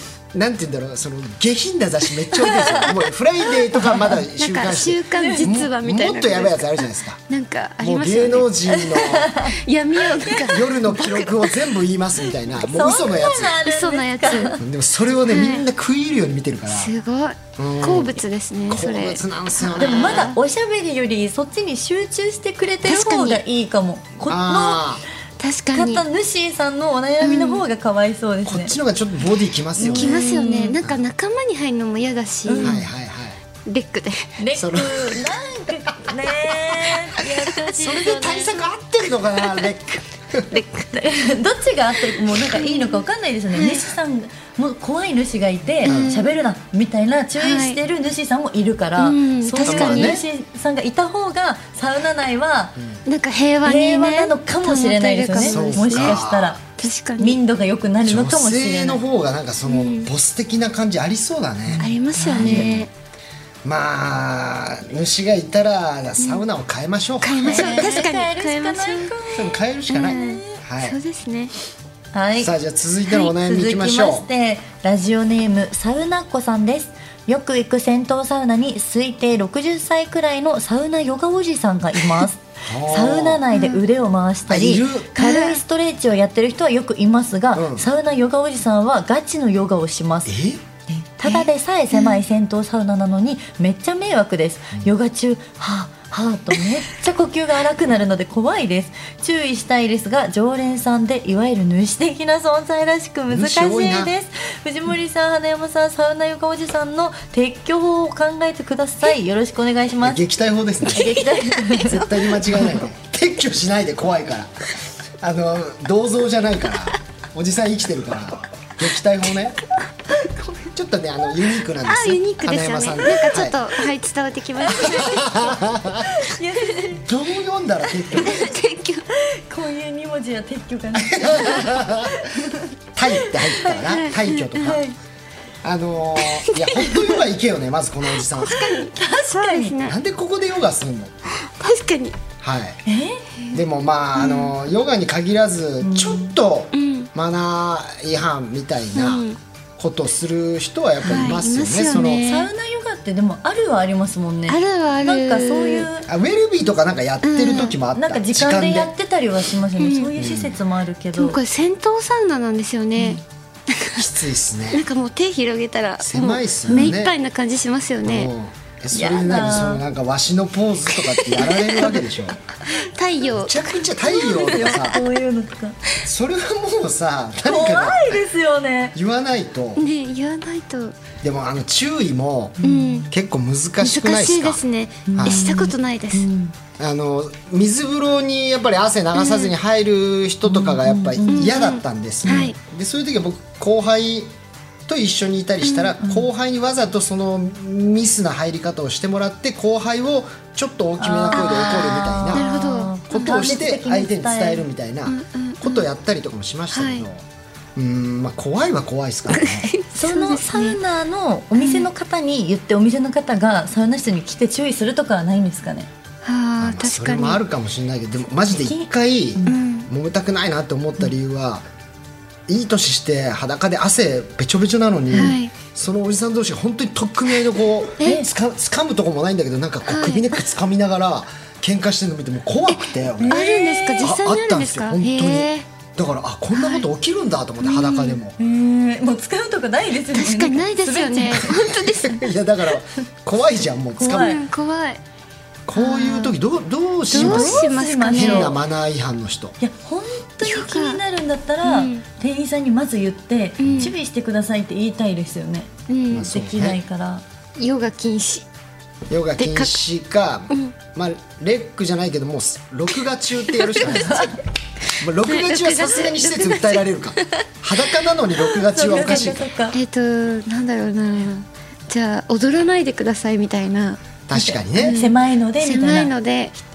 なんて言うんだろうその下品な雑誌めっちゃ多いですよもうフライデーとかまだ週なん刊か誌週刊実話みたいなももっとやばいやつあるじゃないですかなんかありもうます芸よ能ね人の闇をなんか夜の記録を全部言いますみたい なもう嘘のや 嘘のやつつでもそれをねみんな食い入るように見てるからすごい好物ですねそ好れ物なんですよでもねまだおしゃべりよりそっちに集中してくれてる方がいいかもこの方あー確かに主さんのお悩みの方がかわいそうですこねっちの方がちょっとボディきますよねきますよねなんか仲間に入るのも嫌だしはいはいはいレックでレッそクのなんかねそれで対策合ってるのかなレックどっちがあってもうなんかいいのかわかんないですよね主さんもう怖い主がいて喋るなみたいな注意してる主さんもいるから、うんそう確かにいう主さんがいた方がサウナ内はなんか平和にね平和なのかもしれないですよねそうですねもしかしたら確かに民度が良くなるの女かもしれ性のない方がなんかそのボス的な感じありそうだねありますよねまあ主がいたらサウナを変えましょう買いましょう確かに変えるし買いかましなょいうか でも変えるしかないはそういですねはいさあじゃあ続いてのお悩みいきましはいょ続きましてラジオネームサウナっ子さんですよく行く銭湯サウナに推定60歳くらいのサウナヨガおじさんがいます あーサウナ内で腕を回したあいりる軽いストレッチをやってる人はよくいますが、うんサウナヨガおじさんはガチのヨガをしますうただでさえ狭い銭湯サウナなのにめっちゃ迷惑ですヨガ中はあはあとめっちゃ呼吸が荒くなるので怖いです注意したいですが常連さんでいわゆる主的な存在らしく難し主多いないです藤森さん花山さんサウナヨガおじさんの撤去法を考えてくださいよろしくお願いしえます撃退法 ですね撃退絶対に間違いないね撤去しないで怖いからあの銅像じゃないからおじさん生きてるから撃退法 ねちょっとねあのユニークなんであすユニークですよ花山さねなんんでかちょっとはい伝わってきましたどう読んだら撤去撤去 こういう二文字は撤去がないタイって入ったからな退去とかあのー いや本当ヨガ行けよねまずこのおじさんそうですねなんでここでヨガすんの確かにはい、でもまあ、あのヨガに限らずちょっとマナー違反みたいなことをする人はやっぱりいますよね,、はいいますよねサウナヨガってってでもあるはありますもんねあるはあるなんかそういうあウェルビーとかなんかやってる時もあった、なんか時間でやっててたりはしますよね、そういう施設もあるけでど、もこれ戦闘サウナなんですよね、きついっすなねんかもう手広げたら狭いっすよねもう目いっぱいな感じしますよねうんえそれで何そのなんかわしのポーズとかってやられるわけでしょめ太陽ちゃくちゃ太陽でさそういうのとかそれはもうさ誰かが怖いですよね言わないとね言わないとでもあの注意もん結構難しくな難いしいでですすかね、はいしたことないです、あの水風呂にやっぱり汗流さずに入る人とかがやっぱり嫌だったんですよ、うんうんはいでそういう時は僕後輩と一緒にいたりしたら、後輩にわざとそのミスな入り方をしてもらって後輩をちょっと大きめな声で怒るみあーたいななるほどことをして相手に伝えるたみたいなうんうんことをやったりとかもしましたけど、はうーんまあ怖いは怖いですからねそのサウナのお店の方に言ってお店の方がサウナ室に来て注意するとかはないんですかねあまああそ確れかにもあるかもしれないけどでもマジで一回揉めたくないなって思った理由は、いい年して裸で汗べちょべちょなのに、はいそのおじさん同士が本当に取っ組み合いのこう えつか掴むとこもないんだけどなんかこうはい首根っこ掴みながら喧嘩してるの見てもう怖くて、俺あるんですか実際ああにっあるたんんでですすよか本当にへえだからあこんなこと起きるんだと思って裸でも、えー、もう使うとかないですよね確かにないですよね本当ですいやだから怖いじゃんもう掴怖いむうん怖いこういう時どうどうしまどうすしますかどうしまね変しょなうマナー違反の人いや本当に気になるんだったら、うん店員さんにまず言って、うん注意してくださいって言いたいですよね、うんまあそうできないからヨガ禁止ヨガ禁止かんまあ、レックじゃないけどもう録画中ってやるし かないですよまあ録画中はさすがに施設訴えられるか裸なのに録画中はおかしいそかっかそっかえっとなんだろうなじゃあ踊らないでくださいみたいな確かにね狭いのでみたいな狭いので